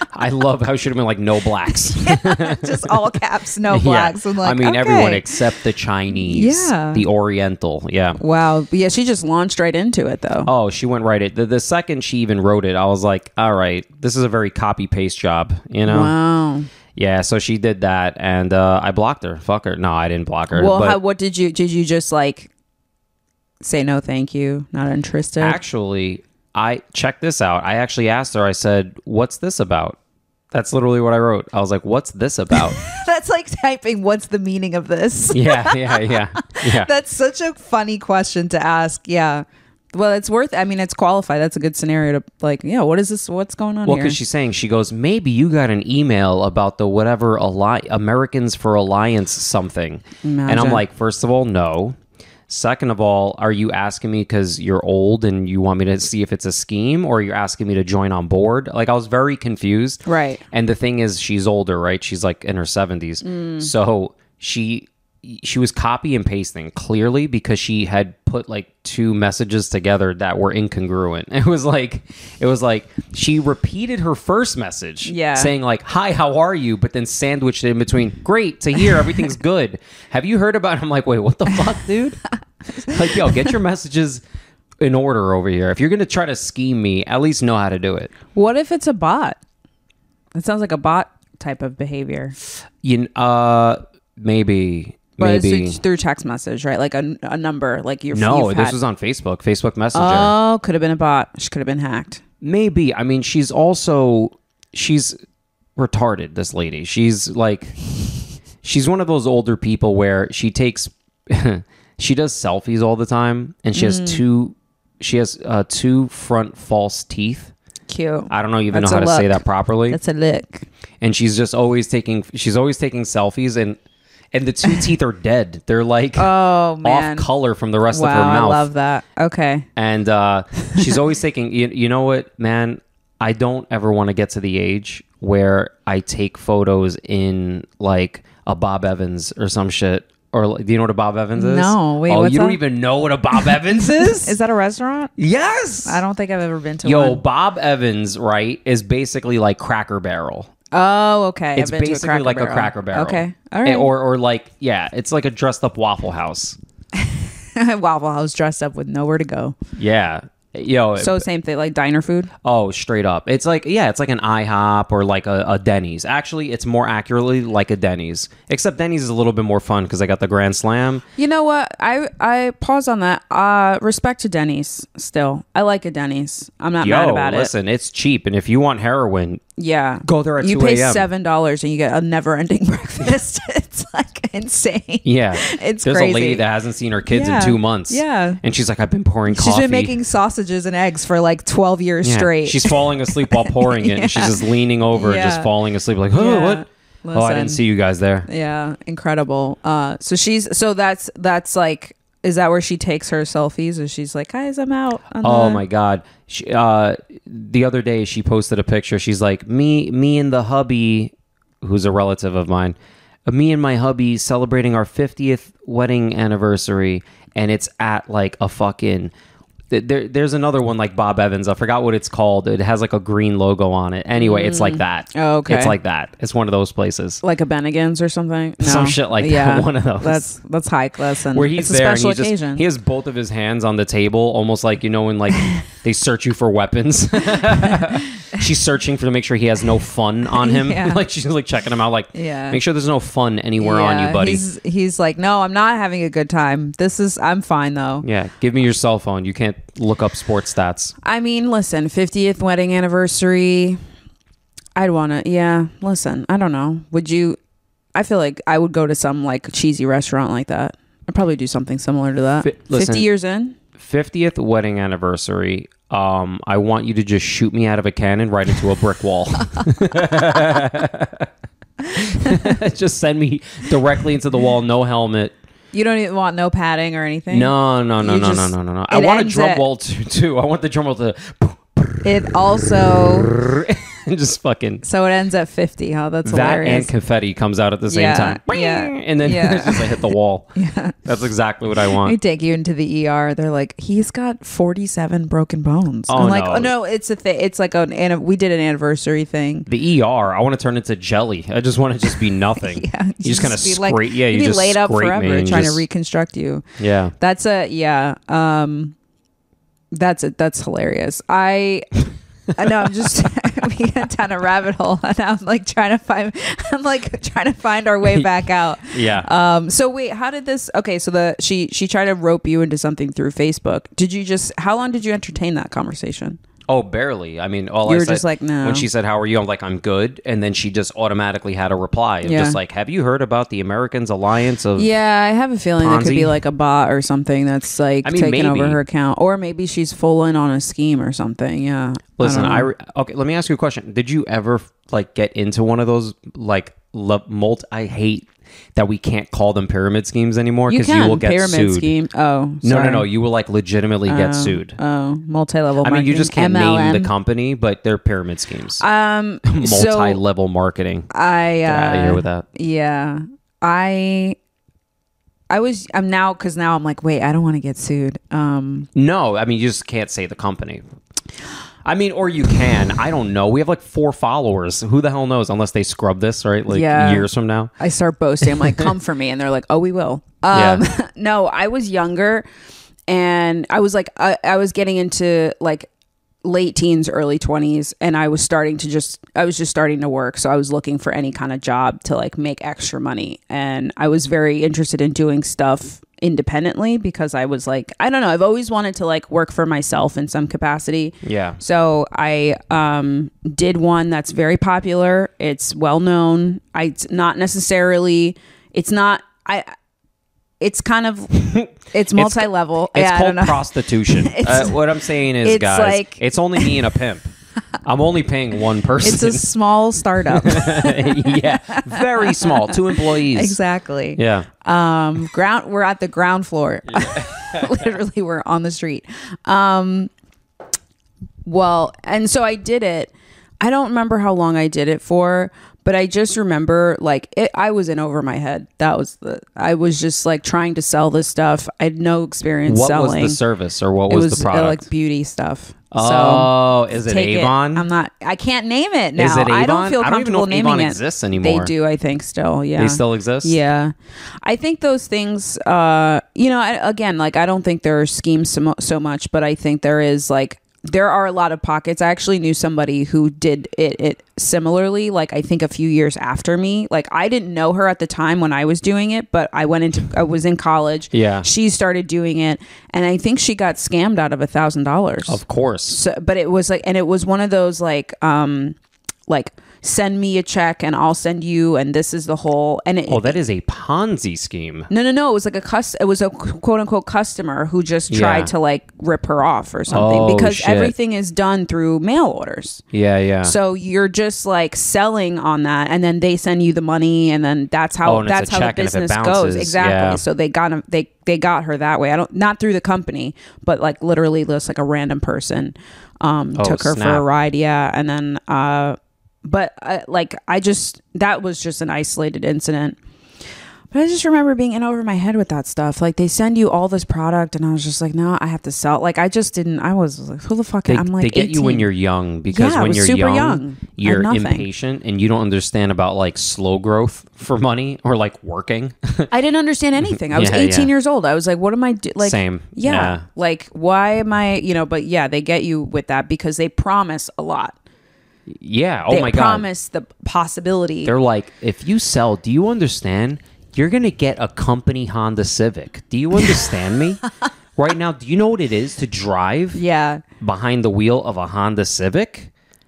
I love how it should have been like no blacks. just all caps, no Yeah. blacks. I'm like, I mean, everyone okay. except the Chinese. Yeah. The Oriental. Yeah. Wow. Yeah, she just launched right into it, though. Oh, she went right at the, the second she even wrote it. I was like, all right, this is a very copy paste job, you know? Wow. Yeah. So she did that, and uh, I blocked her. Fuck her. No, I didn't block her. Well, but how, what did you, did you just like, say no, thank you, not interested. Actually, I checked this out. I actually asked her, I said, What's this about? That's literally what I wrote. I was like, What's this about? That's like typing, what's the meaning of this? yeah, yeah, yeah. Yeah. That's such a funny question to ask. Yeah. Well, it's worth. I mean, it's qualified. That's a good scenario to like. Yeah, what is this? What's going on Well, here? because she's saying she goes, maybe you got an email about the whatever alli- Americans for Alliance something, and I'm Imagine. like, first of all, no. Second of all, are you asking me because you're old and you want me to see if it's a scheme, or you're asking me to join on board? Like I was very confused, Right. And the thing is, she's older, right? She's like in her seventies, Mm. so she she was copy and pasting clearly because she had put like two messages together that were incongruent. It was like it was like she repeated her first message, Yeah. saying like "Hi, how are you?" but then sandwiched it in between. Great to hear, everything's good. Have you heard about? I'm like, wait, what the fuck, dude? like, yo, get your messages in order over here. If you're gonna try to scheme me, at least know how to do it. what if it's a bot? It sounds like a bot type of behavior, You kn- uh maybe but it's maybe through, through text message, right? Like a, a number, like your no. you've This had- was on Facebook, Facebook Messenger. oh, could have been a bot. She could have been hacked. maybe. I mean, she's also she's retarded. This lady, she's like she's one of those older people where she takes she does selfies all the time, and she Mm. has two she has uh, two front false teeth. Cute. I don't know even That's know how a to say look. that properly. That's a lick. and she's just always taking she's always taking selfies and and the two teeth are dead. They're like Oh off man. color from the rest of her wow, I mouth. love that. Okay. and uh, she's always thinking, you, you know what, man, I don't ever want to get to the age where I take photos in like a Bob Evans or some shit. Or like, do you know what a Bob Evans is? No, wait, Oh, what's you don't that? even know what a Bob Evans is? Is that a restaurant? yes. I don't think I've ever been to Yo, one. Bob Evans, right, is basically like Cracker Barrel. Oh, okay. I've It's been to a basically like a Cracker Barrel. Eh, Okay. All right. Or, or like, yeah, it's like a dressed up Waffle House. Waffle House dressed up with nowhere to go. Yeah. Yo, So same thing, like diner food. Oh, straight up. It's like yeah, it's like an IHOP or like a, a Denny's. Actually, it's more accurately like a Denny's. Except Denny's is a little bit more fun because I got the Grand Slam. You know what? I I pause on that. Uh, respect to Denny's. Still, I like a Denny's. I'm not mad Yo, about it. listen, it's cheap, and if you want heroin, Yeah, Go there at You 2 pay a.m.. seven dollars and you get a never-ending breakfast. it's like insane. yeah, It's There's crazy. a lady that hasn't seen her kids Yeah, in two months. yeah. and she's like, I've been pouring She's coffee. been making sausages and eggs for like 12 years Yeah. straight. She's falling asleep while pouring it, and she's just leaning over, and just Yeah. falling asleep, like, oh, Yeah. what? Oh, I Listen. didn't see you guys there. yeah, incredible. Uh, so she's so that's that's like is that where she takes her selfies? And she's like, guys, I'm out. on Oh the-" my god! She, uh, the other day she posted a picture. She's like, me, me and the hubby, who's a relative of mine, me and my hubby celebrating our fiftieth wedding anniversary, and it's at like a fucking. th- There, there's another one like Bob Evans. I forgot what it's called. It has like a green logo on it. Anyway, it's like that. Oh, okay. It's like that. It's one of those places like a Bennigan's or something. No. Some shit like that, one of those. That's that's high class and where he's Mm. it's a there and special he just occasion. he has both of his hands on the table, almost like you know when like they search you for weapons. she's searching for to make sure he has no fun on him. Yeah. like she's like checking him out, like Yeah. make sure there's no fun anywhere on Yeah, you, buddy. He's, he's like, no, I'm not having a good time. This is, I'm fine though. Yeah, give me your cell phone. You can't look up sports stats. I mean, listen, 50th wedding anniversary. I'd want to, yeah. Listen, I don't know. Would you? I feel like I would go to some like cheesy restaurant like that. I'd probably do something similar to that. Fi- listen. 50 years in? Fiftieth wedding anniversary. Um, I want you to just shoot me out of a cannon right into a brick wall. just send me directly into the wall, no helmet. You don't even want no padding or anything? No, no, no, You no, just- no, no, no, no. I it want a ends drum at- roll too, too. I want the drum roll to It also, just fucking so it ends at 50, huh? That's that hilarious. and confetti comes out at the same Yeah, time. yeah, and then yeah. it's just I hit the wall. yeah. That's exactly what I They want. take you into the ER. They're like, he's got forty-seven broken bones. Oh, I'm like, no. oh no, it's a thing. It's like an, an we did an anniversary thing. The ER, I want to turn into jelly. I just want to just be nothing. Yeah, you just kind of be scrape. like- yeah, you'd you be just laid up scrape me forever and trying just- to reconstruct you. Yeah, That's a yeah. Um, that's it. That's hilarious. I I know. I'm just we went down a rabbit hole, and I'm like trying to find. I'm like trying to find our way back out. Yeah. Um. So wait, how did this? Okay, so the she she tried to rope you into something through Facebook. Did you just? How long did you entertain that conversation? Oh, barely. I mean, all You I were said, just like, no. When she said, "How are you?" I'm like, "I'm good," and then she just automatically had a reply. of Yeah. Just like, "Have you heard about the Americans Alliance of?" Yeah, I have a feeling that could Ponzi? be like a bot or something that's like I mean, taking over maybe. her account, or maybe she's full in on a scheme or something. Yeah. Listen, don't I, know. re- okay. Let me ask you a question. Did you ever like get into one of those like lo- multi? I hate that we can't call them pyramid schemes anymore you because you, can will get pyramid sued. scheme. Oh, No, no, sorry. no. You will like legitimately get sued. Oh, multi-level. I mean, you marketing, just can't MLM. name the company, but they're pyramid schemes. Um, so Multi-level marketing. I Get out of uh, here with that. yeah, I I was I'm now because now I'm like wait I don't want to get sued. Um, No, I mean you just can't say the company. I mean, or you can. I don't know. We have like four followers. Who the hell knows? Unless they scrub this, right? Like Yeah. years from now. I start boasting. I'm like come for me, and they're like oh we will. Um, no, I was younger, and I was like I, I was getting into like late teens early 20s and i was starting to just i was just starting to work so i was looking for any kind of job to like make extra money and i was very interested in doing stuff independently because i was like i don't know i've always wanted to like work for myself in some capacity Yeah. so i um did one that's very popular it's well known i it's not necessarily it's not i it's kind of it's multi-level It's yeah i called don't know prostitution. uh, what I'm saying is, it's guys, like- it's only me and a pimp. I'm only paying one it's person. a small startup yeah, very small, two employees. Uh, exactly Yeah, um ground we're at the ground floor literally we're on the street um well and so i did it i don't remember how long i did it for but i just remember like it, i was in over my head that was the i was just like trying to sell this stuff i had no experience what selling was the service or what it was, was the uh, product? like beauty stuff oh, is it take it. Avon? i'm not i can't name it now Is it i don't Avon? feel I don't even know comfortable if naming Avon it exists anymore. they do i think still yeah They still exist. yeah. I think those things, uh, you know, I, again, like I don't think there are schemes so, mu- so much, but I think there is like, there are a lot of pockets. I actually knew somebody who did it, it similarly, like I think a few years after me. Like I didn't know her at the time when I was doing it, but I went into, I was in college. Yeah. She started doing it. And I think she got scammed out of a thousand dollars of course. so but it was like and it was one of those like um like send me a check and I'll send you and this is the whole and it Oh, that is a Ponzi scheme. no no no it was like a cus it was a quote unquote customer who just tried Yeah. to like rip her off or something Oh, because shit. everything is done through mail orders Yeah, yeah. so you're just like selling on that and then they send you the money and then that's how Oh, and it's a that's how the check, and if it business goes bounces, exactly yeah. so they got 'em- they they got her that way i don't not through the company but like literally just like a random person um took her for a Oh, snap. ride yeah and then uh but uh, like i just that was just an isolated incident but I just remember being in over my head with that stuff. Like they send you all this product, and I was just like, "No, I have to sell." Like I just didn't. I was like, "Who the fuck?" They, I'm like, they get you 18. when you're young because Yeah, I when was you're super young, young at you're nothing. impatient and you don't understand about like slow growth for money or like working. I didn't understand anything. I was Mm-hmm. Yeah, 18 yeah. years old. I was like, what am I do? Like, Same. Yeah, Yeah. Like, why am I, you know, but yeah, they get you with that because they promise a lot. yeah. Oh They my god. promise the possibility. They're like, if you sell, do you understand? You're gonna get a company Honda Civic. Do you understand me? Right now, do you know what it is to drive yeah. behind the wheel of a Honda Civic?